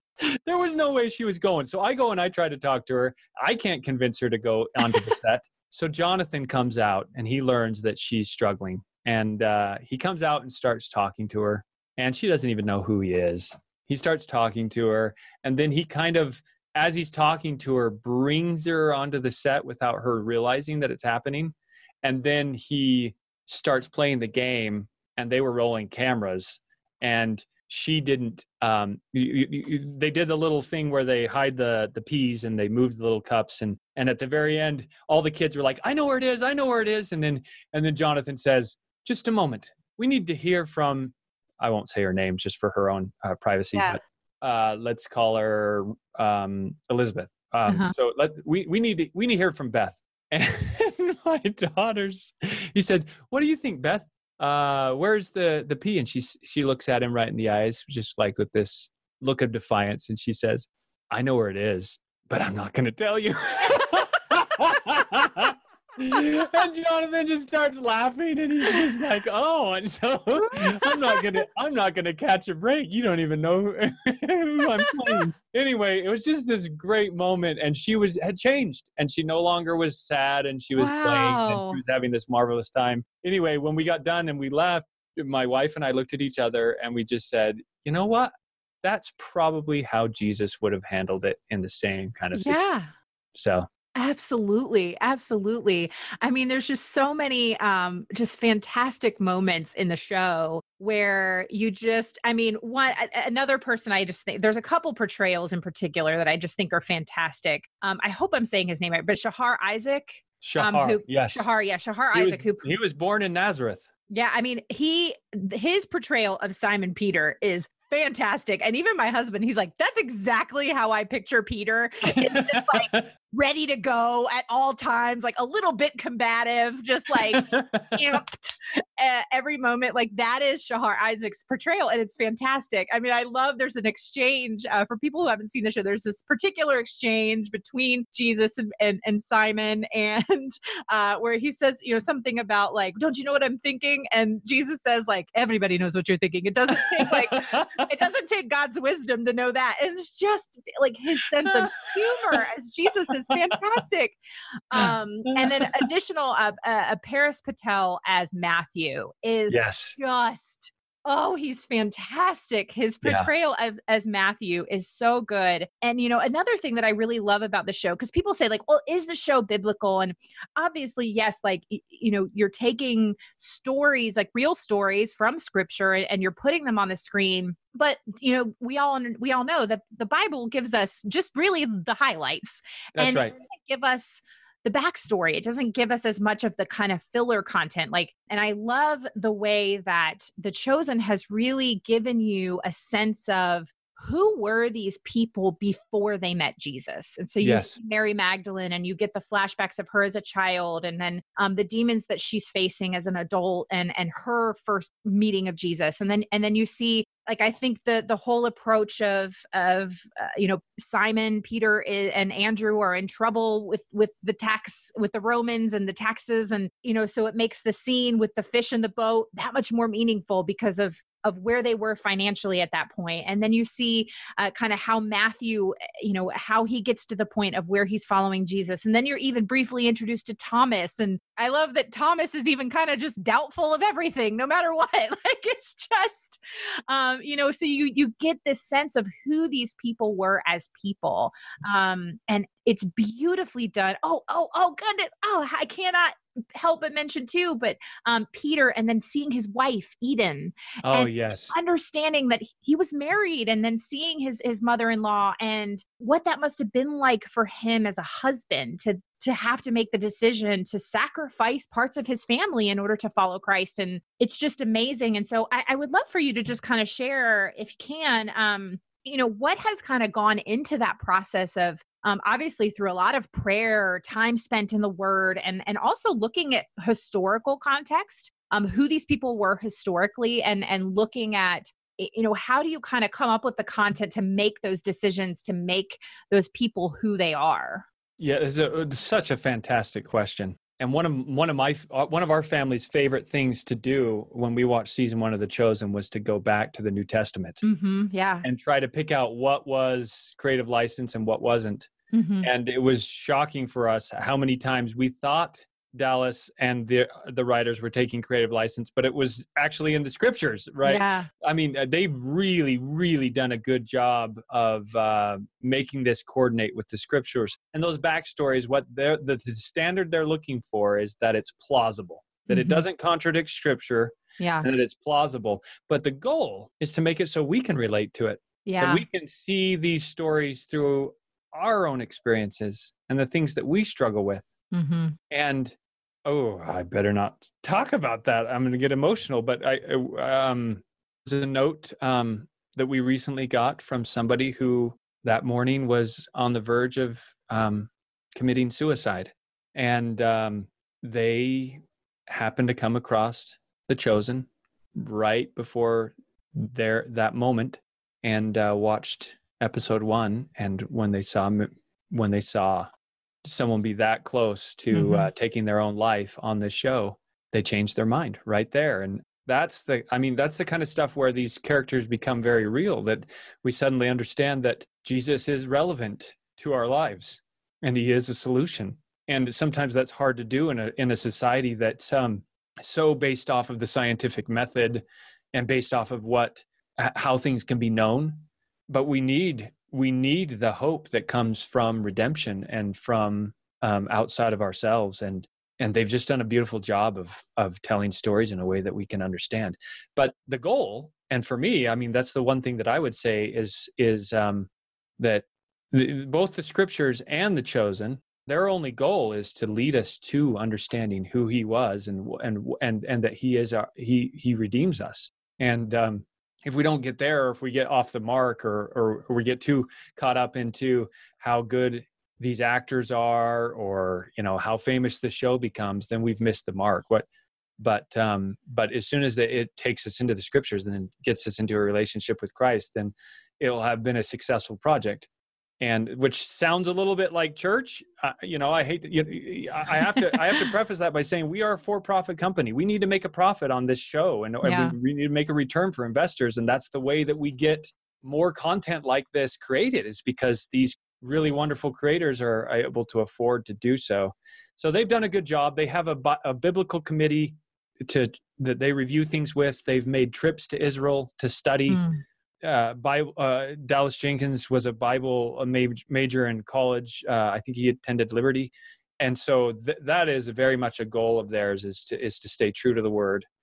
there was no way she was going. So i go and i try to talk to her. I can't convince her to go onto the set. So jonathan comes out and he learns that she's struggling. And uh, he comes out and starts talking to her and she doesn't even know who he is. He starts talking to her and then he kind of as he's talking to her brings her onto the set without her realizing that it's happening. And then he starts playing the game and they were rolling cameras and she didn't um you, you, you, they did the little thing where they hide the the peas and they moved the little cups and and at the very end all the kids were like i know where it is i know where it is and then and then jonathan says just a moment we need to hear from i won't say her name just for her own uh, privacy Yeah. but uh let's call her um elizabeth um Uh-huh. so let we we need to we need to hear from beth and my daughters he said what do you think beth? Uh where's the the pea and she she looks at him right in the eyes just like with this look of defiance. And she says i know where it is but i'm not going to tell you and jonathan just starts laughing and he's just like oh and so i'm not gonna i'm not gonna catch a break. You don't even know who, who i'm playing. Anyway it was just this great moment and she was had changed and she no longer was sad and she was playing and she was having this marvelous time. Anyway when we got done and we left my wife and i looked at each other and we just said you know what? That's probably how jesus would have handled it in the same kind of situation. Yeah. so Absolutely. Absolutely. I mean, there's just so many um just fantastic moments in the show where you just I mean, one another person I just think there's a couple portrayals in particular that I just think are fantastic. Um I hope I'm saying his name right, but Shahar Isaac. Shahar, Um, who- yes Shahar, yeah, Shahar he was, Isaac who he was born in nazareth Yeah, I mean, he his portrayal of Simon Peter is fantastic. And even my husband, he's like, that's exactly how I picture Peter. It's just like ready to go at all times, like a little bit combative, just like amped uh, every moment. Like that is Shahar Isaac's portrayal, and it's fantastic. I mean, I love there's an exchange uh, for people who haven't seen the show. There's this particular exchange between Jesus and, and, and Simon, and uh, where he says, you know, something about like, don't you know what I'm thinking? And Jesus says, like, everybody knows what you're thinking. It doesn't take like it doesn't take God's wisdom to know that. And it's just like his sense of humor as Jesus is fantastic. Um, and then additional, uh, uh, uh, Paras Patel as Matthew is yes just oh he's fantastic. His portrayal of, as matthew is so good. And you know another thing that i really love about the show because people say like well is the show biblical? And obviously yes like you know you're taking stories like real stories from scripture and, and you're putting them on the screen. But you know we all we all know that the bible gives us just really the highlights. That's and right. give us the backstory. It doesn't give us as much of the kind of filler content. Like, and I love the way that The Chosen has really given you a sense of who were these people before they met Jesus? And so you Yes. see Mary Magdalene and you get the flashbacks of her as a child and then um, the demons that she's facing as an adult and and her first meeting of Jesus. And then and then you see like I think the the whole approach of of uh, you know Simon, Peter, i- and Andrew are in trouble with with the tax with the Romans and the taxes, and you know so it makes the scene with the fish in the boat that much more meaningful because of of where they were financially at that point. And then you see uh, kind of how matthew eh, you know how he gets to the point of where he's following jesus. And then you're even briefly introduced to thomas. And i love that thomas is even kind of just doubtful of everything no matter what. Like it's just um you know so you you get this sense of who these people were as people. Um and it's beautifully done. Oh oh oh goodness. Oh i cannot help but mention too, but um, Peter and then seeing his wife Eden. Oh yes, understanding that he was married and then seeing his his mother in law and what that must have been like for him as a husband to to have to make the decision to sacrifice parts of his family in order to follow Christ. And it's just amazing. And so I, I would love for you to just kind of share, if you can, um, you know, what has kind of gone into that process of um, obviously through a lot of prayer, time spent in the Word, and and also looking at historical context, um, who these people were historically, and and looking at you know how do you kind of come up with the content to make those decisions to make those people who they are? Yeah it's, a, it's such a fantastic question and one of one of my uh, one of our family's favorite things to do when we watched season one of the chosen was to go back to the new testament mm-hmm, yeah and try to pick out what was creative license and what wasn't mm-hmm. and it was shocking for us how many times we thought Dallas and the the writers were taking creative license, but it was actually in the scriptures, right? Yeah. I mean, uh, they've really, really done a good job of uh, making this coordinate with the scriptures and those backstories. What they're the, the standard they're looking for is that it's plausible, that mm-hmm. it doesn't contradict scripture, yeah, and that it's plausible. But the goal is to make it so we can relate to it. Yeah, that we can see these stories through our own experiences and the things that we struggle with. Mm-hmm. And oh, I better not talk about that. I'm going to get emotional. But I, um, there's a note um, that we recently got from somebody who that morning was on the verge of um, committing suicide, and um, they happened to come across the chosen right before their that moment, and uh, watched episode one. And when they saw when they saw someone be that close to mm-hmm. uh, taking their own life on this show, they change their mind right there. And that's the, I mean, that's the kind of stuff where these characters become very real that we suddenly understand that Jesus is relevant to our lives and he is a solution. And sometimes that's hard to do in a, in a society that's um, so based off of the scientific method and based off of what, how things can be known. But we need we need the hope that comes from redemption and from um, outside of ourselves. And and they've just done a beautiful job of of telling stories in a way that we can understand. But the goal and for me i mean that's the one thing that i would say is is um, that the, both the scriptures and the chosen their only goal is to lead us to understanding who he was and and and and that he is our he he redeems us. And um if we don't get there or if we get off the mark or, or, or we get too caught up into how good these actors are or you know how famous the show becomes then we've missed the mark. What but um but as soon as it takes us into the scriptures and then gets us into a relationship with christ then it'll have been a successful project and which sounds a little bit like church uh, you know i hate to, you i have to i have to preface that by saying we are a for-profit company. We need to make a profit on this show and, yeah. and we, we need to make a return for investors and that's the way that we get more content like this created is because these really wonderful creators are able to afford to do so. So they've done a good job. They have a, a biblical committee to that they review things with. They've made trips to israel to study mm uh, Bible, uh, Dallas Jenkins was a Bible major in college. Uh, I think he attended Liberty, and so th- that is very much a goal of theirs is to is to stay true to the Word.